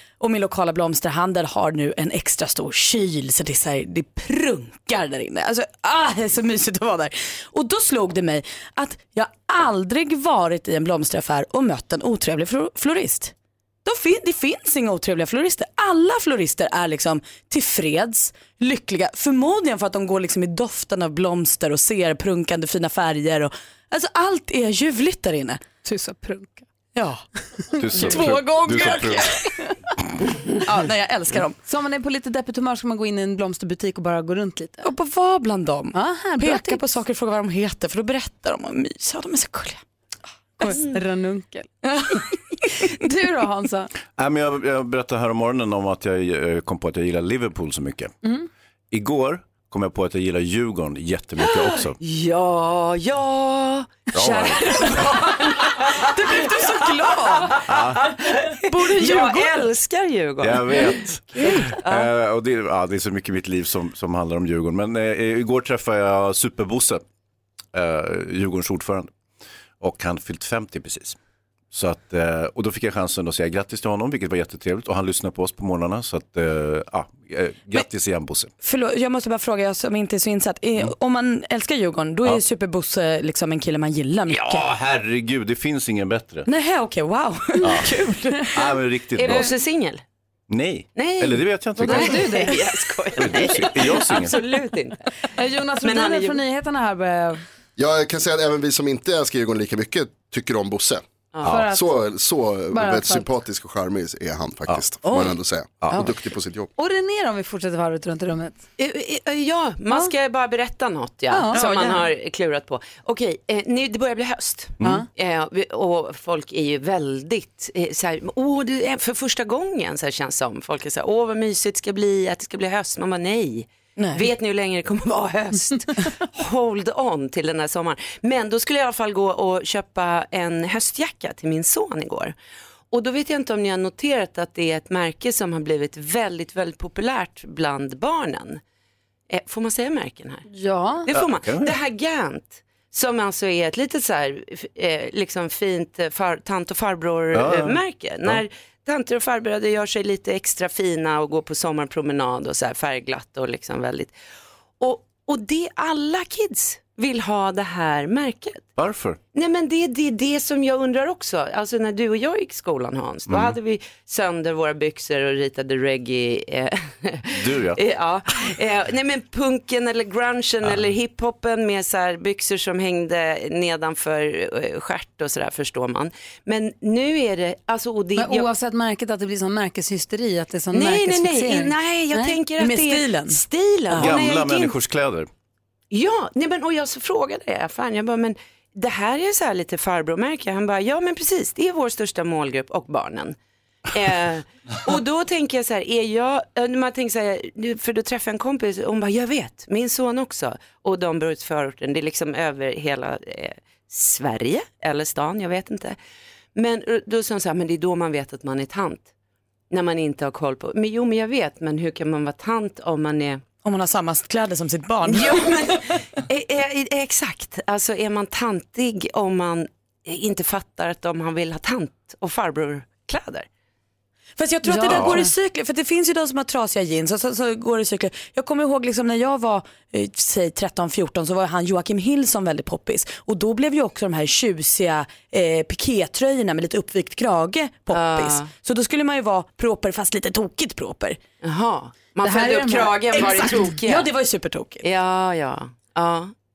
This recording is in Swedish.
Och min lokala blomsterhandel har nu en extra stor kyl så det, är så här, det prunkar där inne. Alltså, ah, det är så mysigt att vara där. Och då slog det mig att jag aldrig varit i en blomsteraffär och mött en otrevlig flo- florist. De fin- det finns inga otrevliga florister. Alla florister är liksom tillfreds, lyckliga. Förmodligen för att de går liksom i doften av blomster och ser prunkande fina färger. Och, alltså allt är ljuvligt där inne. Du sa prunka. Ja. Du sa Två prunk- gånger. du sa prunk. ja, nej, jag älskar dem. Så om man är på lite deppigt humör ska man gå in i en blomsterbutik och bara gå runt lite. Och på vad bland dem? Aha, bra Peka tips. på saker och fråga vad de heter för då berättar de och myser. Ja, De är så gulliga. Ranunkel. du då Hansa? Nej, men jag, jag berättade här om morgonen om att jag eh, kom på att jag gillar Liverpool så mycket. Mm. Igår kom jag på att jag gillar Djurgården jättemycket också. Ja, ja, Bra, kära barn. Du blev du så glad. Ja. Borde Jag älskar Djurgården. Jag vet. Eh, och det, ja, det är så mycket i mitt liv som, som handlar om Djurgården. Men eh, igår träffade jag Superbosse, eh, Djurgårdens ordförande. Och han fyllt 50 precis. Så att, eh, och då fick jag chansen att säga grattis till honom, vilket var jättetrevligt. Och han lyssnar på oss på morgnarna. Så att, eh, ja, eh, grattis igen Bosse. Förlåt, jag måste bara fråga, jag som inte är så insatt. Eh, Om man älskar Djurgården, då är ju Superbosse liksom en kille man gillar mycket. Ja, herregud, det finns ingen bättre. Nej, okej, wow. Ja. Kul. Ja, men riktigt Är bra. Bosse singel? Nej. Nej. Eller det vet jag inte. Vadå, riktigt. är du det? Nej, Jag skojar. Är du singel? Är jag singel? Absolut inte. Eh, Jonas Men han Rhodiner är ju- från nyheterna här börjar... Jag kan säga att även vi som inte älskar Djurgården lika mycket tycker om Bosse. Ja. För att- Så, så Bara för att- sympatisk och charmig är han faktiskt, får man ändå säga. Och duktig på sitt jobb. Och René om vi fortsätter varvet runt i rummet. Eh, Ja, man ska bara berätta något ja, Ja. som man Ja. har klurat på. Okej, eh, nu, det börjar bli höst Mm. eh, vi- och folk är ju väldigt, eh, så här, åh, det är för första gången så här känns det som. Folk är så här, åh vad mysigt det ska bli, att det ska bli höst. Man bara nej. Vet ni hur länge det kommer vara höst? Hold on till den här sommaren. Men då skulle jag i alla fall gå och köpa en höstjacka till min son igår. Och då vet jag inte om ni har noterat att det är ett märke som har blivit väldigt, väldigt populärt bland barnen. Eh, Får man säga märken här? Ja. Det får man. Det här Gant, som alltså är ett litet så här, f- eh, liksom fint eh, far, tant och Ja, ja. farbror-märke. Ja. När tanter och farbröder gör sig lite extra fina och går på sommarpromenad och så här färgglatt och liksom väldigt. Och, och det alla kids vill ha det här märket. Varför? Nej men det är det, det som jag undrar också. Alltså när du och jag gick i skolan Hans, då Mm. hade vi sönder våra byxor och ritade reggae. Eh, Du ja. eh, ja. Eh, nej men punken eller grungen eller hiphopen med så här byxor som hängde nedanför eh, stjärt och sådär förstår man. Men nu är det, alltså och det, Men jag- oavsett märket, att det blir sån märkeshysteri, att det är sån Nej, nej, nej, märkesfixering. nej, jag tänker att Med det är stilen. stilen. Och när jag Gamla gick in- människors kläder. Ja, nej men, och jag så frågade i affären, jag bara, men det här är så här lite farbrormärke. Han bara, ja men precis, det är vår största målgrupp och barnen. eh, och då tänker jag så här, är jag, eh, man tänker så här, nu- för då träffade jag en kompis och hon bara, jag vet, min son också. Och de bor i förorten, det är liksom över hela eh, Sverige eller stan, jag vet inte. Men eh, då sa hon så här, men det är då man vet att man är tant. När man inte har koll på, men jo men jag vet, men hur kan man vara tant om man är Om man har samma kläder som sitt barn. Eh, eh, eh, Exakt, alltså är man tantig om man eh, inte fattar att om han vill ha tant och farbrorkläder? Fast jag tror att det Ja. där går i cykler, för det finns ju de som har trasiga jeans och så, så går det i cykler. Jag kommer ihåg liksom när jag var, eh, säg 13-14 så var han Joakim Hillson väldigt poppis. Och då blev ju också de här tjusiga eh, pikétröjorna med lite uppvikt krage poppis. Ah. Så då skulle man ju vara proper fast lite tokigt proper. Jaha, man Det här följde är upp de här- kragen, var det Exakt. tokiga? Ja, det var ju supertokigt. Ja, ja. ja.